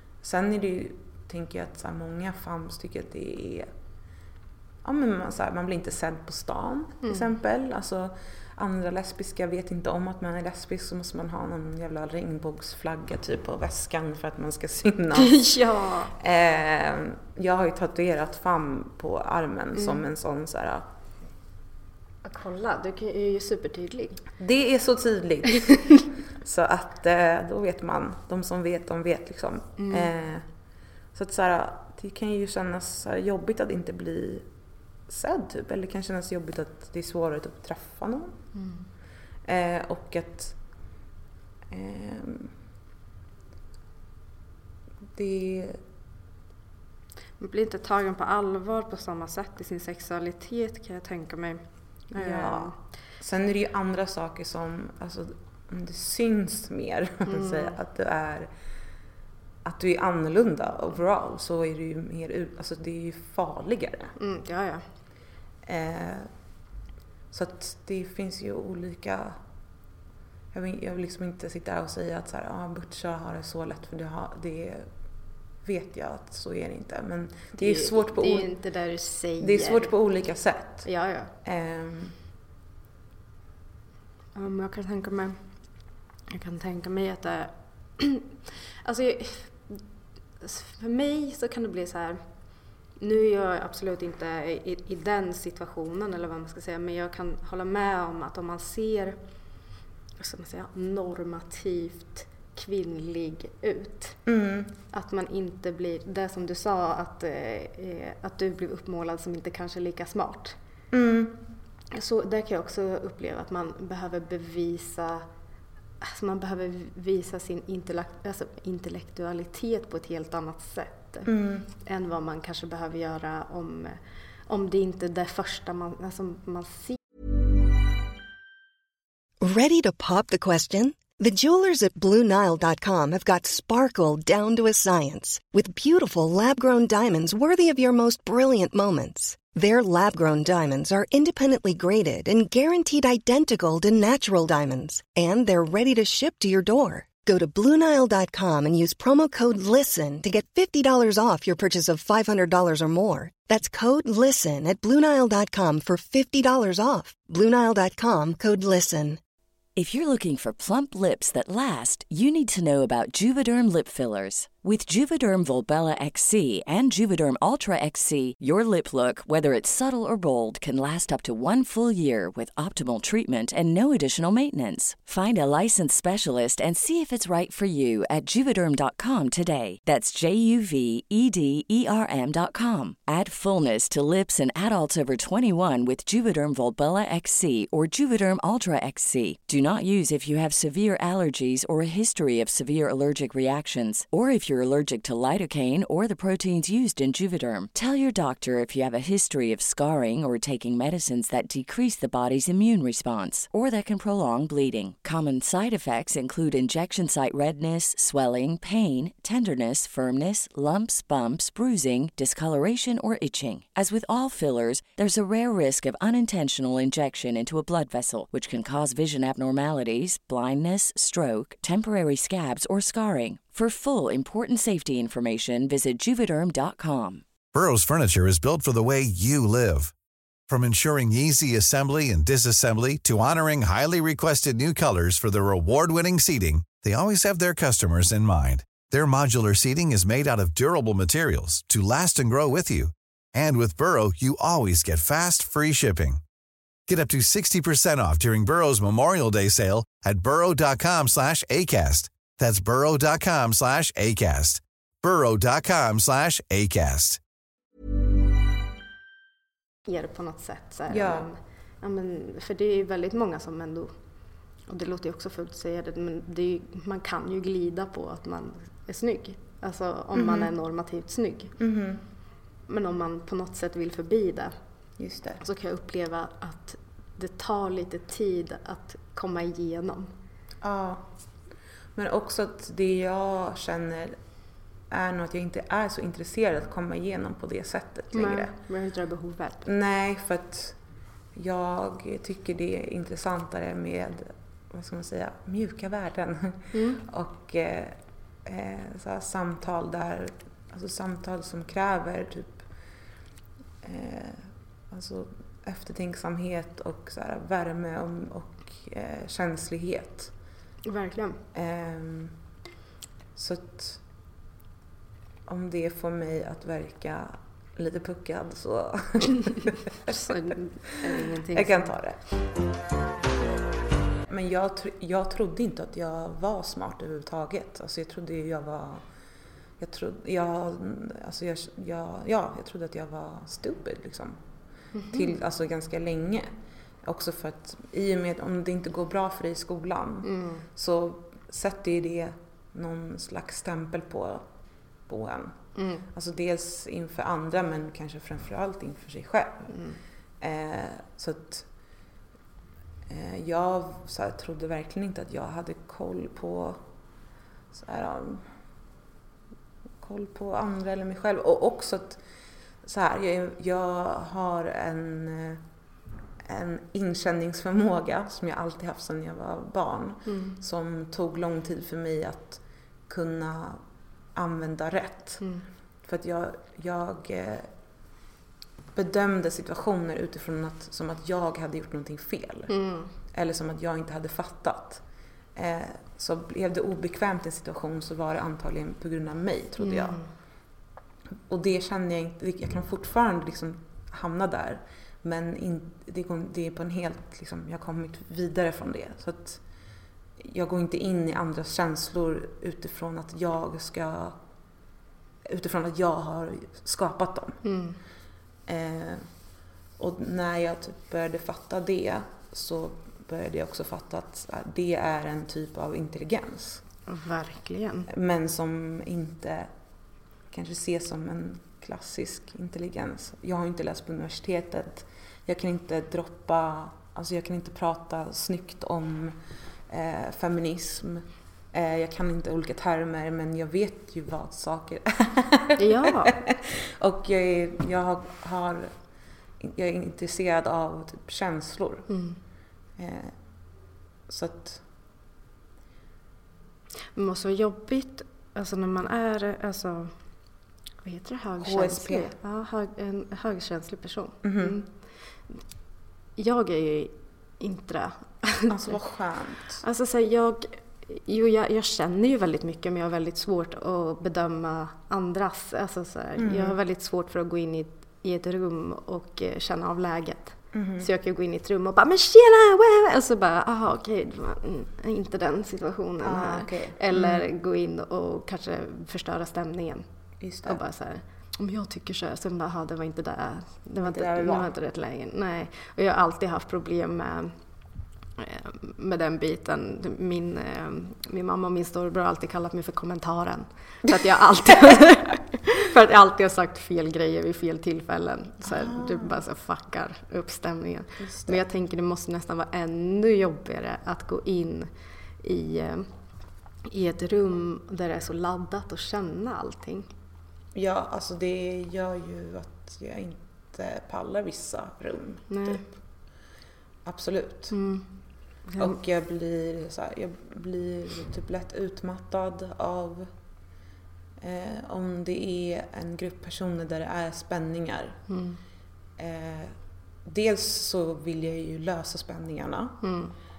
Sen är det ju, tänker jag att så här, många fams tycker att det är Ja, men man, så här, man blir inte sedd på stan till exempel. Alltså, andra lesbiska vet inte om att man är lesbisk så måste man ha någon jävla regnbågsflagga typ på väskan för att man ska synas. ja! Eh, jag har ju tatuerat fam på armen Mm. som en sån så här. Kolla, du är ju supertydlig. Det är så tydligt. så att eh, då vet man. De som vet, de vet liksom. Eh, så att så här, det kan ju kännas jobbigt att inte bli sedd typ. Eller det kan kännas jobbigt att det är svårare att träffa någon. Eh, och att ehm, det Man blir inte tagen på allvar på samma sätt i sin sexualitet kan jag tänka mig. Eh, Ja. Sen är det ju andra saker som, alltså det syns mer, om man säger, att du är att du är annorlunda overall så är det ju mer ut, alltså det är ju farligare. Mm, ja, ja. Eh, så att det finns ju olika jag vill, jag vill liksom inte sitta här och säga att så här, ah, butcha har det så lätt för det, har, det vet jag att så är det inte. Men det är ju svårt på, Det är inte där du säger. det är svårt på olika sätt. Ja, ja. Ja, men jag kan tänka mig... Jag kan tänka mig att det... alltså, för mig så kan det bli så här... Nu är jag absolut inte i, i den situationen eller vad man ska säga, men jag kan hålla med om att om man ser ska man säga, normativt kvinnlig ut. Att man inte blir, det som du sa, att, eh, att du blev uppmålad som inte kanske lika smart. Så där kan jag också uppleva att man behöver bevisa Alltså man behöver visa sin intellekt, alltså intellektualitet på ett helt annat sätt Mm. än vad man kanske behöver göra om, om det inte är det första man, alltså man ser. Ready to pop the question? The jewelers at BlueNile.com have got sparkle down to a science with beautiful lab grown diamonds worthy of your most brilliant moments. Their lab grown diamonds are independently graded and guaranteed identical to natural diamonds, and they're ready to ship to your door. Go to BlueNile.com and use promo code LISTEN to get $50 off your purchase of $500 or more. That's code LISTEN at BlueNile.com for $50 off. BlueNile.com code LISTEN. If you're looking for plump lips that last, you need to know about Juvederm lip fillers. With Juvederm Volbella XC and Juvederm Ultra XC, your lip look, whether it's subtle or bold, can last up to one full year with optimal treatment and no additional maintenance. Find a licensed specialist and see if it's right for you at juvederm.com today. That's J U V E D E R M.com. Add fullness to lips in adults over 21 with Juvederm Volbella XC or Juvederm Ultra XC. Do not use if you have severe allergies or a history of severe allergic reactions, or if you're allergic to lidocaine or the proteins used in Juvederm. Tell your doctor if you have a history of scarring or taking medicines that decrease the body's immune response or that can prolong bleeding. Common side effects include injection site redness, swelling, pain, tenderness, firmness, lumps, bumps, bruising, discoloration, or itching. As with all fillers, there's a rare risk of unintentional injection into a blood vessel, which can cause vision abnormalities, blindness, stroke, temporary scabs, or scarring. For full important safety information, visit juvederm.com. Burrow's furniture is built for the way you live. From ensuring easy assembly and disassembly to honoring highly requested new colors for their award-winning seating, they always have their customers in mind. Their modular seating is made out of durable materials to last and grow with you. And with Burrow, you always get fast, free shipping. Get up to 60% off during Burrow's Memorial Day sale at burrow.com slash ACAST. That's burrow.com slash ACAST. burrow.com slash ACAST. er på något sätt. Så här, Ja. men, ja, men, för det är ju väldigt många som ändå, och det låter ju också fult att säga det, men det är ju, man kan ju glida på att man är snygg. Alltså om man är normativt snygg. Men om man på något sätt vill förbi det Just det. så kan jag uppleva att det tar lite tid att komma igenom. Ja. Men också att det jag känner är nog att jag inte är så intresserad att komma igenom på det sättet längre. Har inte det behovet. Nej, för att jag tycker det är intressantare med, vad ska man säga, mjuka värden. Och eh, eh, så samtal där, alltså samtal som kräver typ eh, alltså eftertänksamhet och så här, värme och, och eh, känslighet. Verkligen. Ehm, så att om det får mig att verka lite puckad så Så är det jag kan ta det. Men jag, tr- jag trodde inte att jag var smart överhuvudtaget. Alltså jag trodde ju jag var... Jag trodde, jag, alltså jag, jag, ja, jag trodde att jag var stupid liksom. Till, alltså ganska länge. Också för att i och med om det inte går bra för dig i skolan så sätter ju det någon slags stämpel på, på en. Alltså dels inför andra men kanske framförallt inför sig själv. Eh, så att eh, jag så här, trodde verkligen inte att jag hade koll på så här, um, koll på andra eller mig själv. Och också att så här, jag, jag har en, eh, en inkänningsförmåga som jag alltid haft sedan jag var barn. Som tog lång tid för mig att kunna använda rätt. För att jag, jag eh, bedömde situationer utifrån att, som att jag hade gjort någonting fel. Eller som att jag inte hade fattat. Eh, så blev det obekvämt i en situation så var det antagligen på grund av mig, trodde jag. Och det känner jag inte, jag kan fortfarande liksom hamna där. Men in, det, går, det är på en helt, liksom, jag har kommit vidare från det. Så att jag går inte in i andras känslor utifrån att jag ska utifrån att jag har skapat dem. Mm. Eh, och när jag typ började fatta det så började jag också fatta att här, det är en typ av intelligens. Verkligen. Men som inte kanske ses som en klassisk intelligens. Jag har inte läst på universitetet. Jag kan inte droppa, alltså jag kan inte prata snyggt om eh, feminism. Eh, jag kan inte olika termer men jag vet ju vad saker är. Ja. Och jag, är, jag har, har, jag är intresserad av typ känslor. Mm. Eh, så att, Det måste vara jobbigt alltså när man är, alltså, vad heter det, högkänslig? HSP. Ja, hög, en högkänslig person. Mhm. Mm. Jag är ju inte det. alltså vad skönt. Alltså så här, jag, jo, jag, jag känner ju väldigt mycket men jag har väldigt svårt att bedöma andras. Alltså så här, Mm. Jag har väldigt svårt för att gå in i, i ett rum och eh, känna av läget. Mhm. Så jag kan gå in i ett rum och bara “men tjena!” wah, wah", och så bara “aha okej, var mm, inte den situationen Ah, här”. okej. Eller gå in och kanske förstöra stämningen. Just Och det. bara så här, om jag tycker så här, sen bara, "Aha, det var inte där, det var inte, det var." inte rätt läge. Nej. Och jag har alltid haft problem med, eh, med den biten. Min, eh, min mamma och min storebror har alltid kallat mig för kommentaren. För att jag alltid, för att jag alltid har sagt fel grejer vid fel tillfällen. Så här, Du bara så fuckar upp stämningen. Men jag tänker det måste nästan vara ännu jobbigare att gå in i, eh, i ett rum där det är så laddat och känna allting. Ja, alltså det gör ju att jag inte pallar vissa rum. Nej. Typ. Absolut. Mm. Och jag blir, så här, jag blir typ lätt utmattad av eh, om det är en grupp personer där det är spänningar. Mm. Eh, dels så vill jag ju lösa spänningarna. Mm.